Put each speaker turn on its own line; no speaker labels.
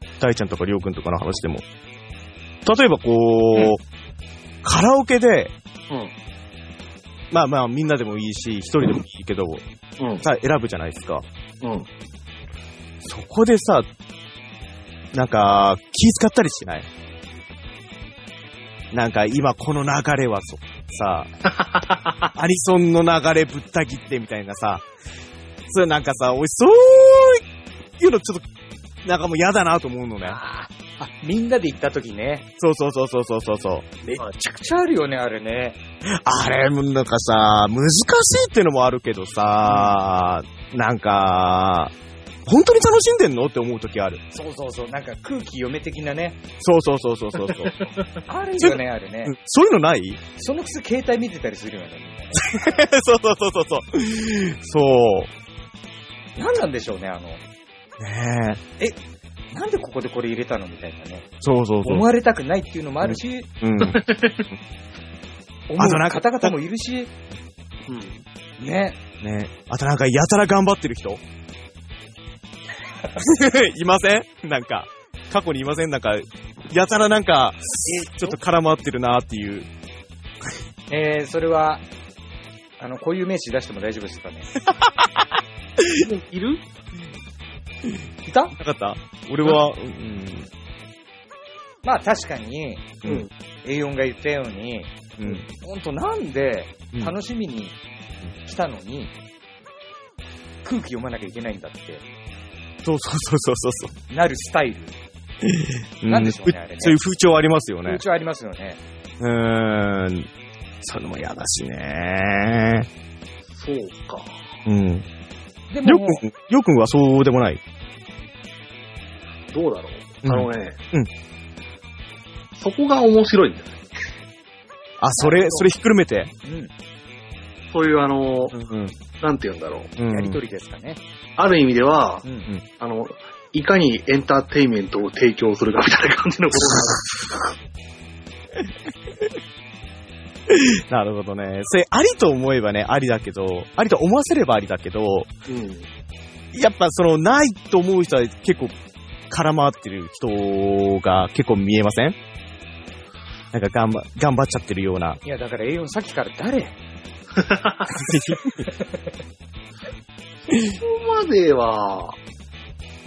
大ちゃんとかりょうくんとかの話でも。例えばこう、カラオケで、
うん
まあまあみんなでもいいし、一人でもいいけど、
うん。
さ、選ぶじゃないですか。
うん。
そこでさ、なんか、気使ったりしないなんか今この流れはそ、さ、アニソンの流れぶった切ってみたいなさ、そうなんかさ、おい、そういうのちょっと、なんかもう嫌だなと思うのね。
あ、みんなで行った時ね。
そうそうそうそうそうそうそう。
めちゃくちゃあるよね、あれね。
あれ、なんかさ、難しいってのもあるけどさ、なんか、本当に楽しんでんのって思う時ある。
そうそうそう、なんか空気読め的なね。
そうそうそうそうそうそう。
あるよね、あれね
う。んそういうのない
そのくせ携帯見てたりするよね、みんなね。
そうそうそうそうそう。そ
何なんでしょうね、あの、
う。ね
なんでここでこれ入れたのみたいなね。
え。そうそうそう
思。われたくないっていうのもあるし、
うん。
思
あとな
うん
か
方々もいるし、ね。
ねえ。あとなんか、やたら頑張ってる人 いませんなんか、過去にいませんなんか、やたらなんか、ちょっと絡まってるなっていう。
えー、それは、あの、こういう名詞出しても大丈夫ですか ね。
いる
いた
なかった俺は、うん、
まあ確かに、
う
うんん、A4 が言ったように、
うん。
ほんとなんで
うん
楽しみに来たのに、空気読まなきゃいけないんだって
そうそうそうそうそう
なるスタイル。
そう。
なんでしょうねあれね
そういう風潮ありますよね
風。潮ありますよね。
うーん。それも嫌だしね。
そうか。
うん。
で
りょう
も、
くん、りょうくんはそうでもない。
どうだろう。
うん
あのね、
うん
そこが面白いんだよね。
あ、それ、それひっくるめて。
うん、
そういうあの、
うん。
なんて言うんだろう。
うん。
やりとりですかね。
ある意味では、
うん
あの、いかにエンターテインメントを提供するかみたいな感じのことになる。
なるほどね。それ、ありと思えばね、ありだけど、ありと思わせればありだけど、
うん。
やっぱその、ないと思う人は結構、空回ってる人が結構見えませんなんか頑張、頑張っちゃってるような。
いや、だから A4 さっきから誰
そこまでは、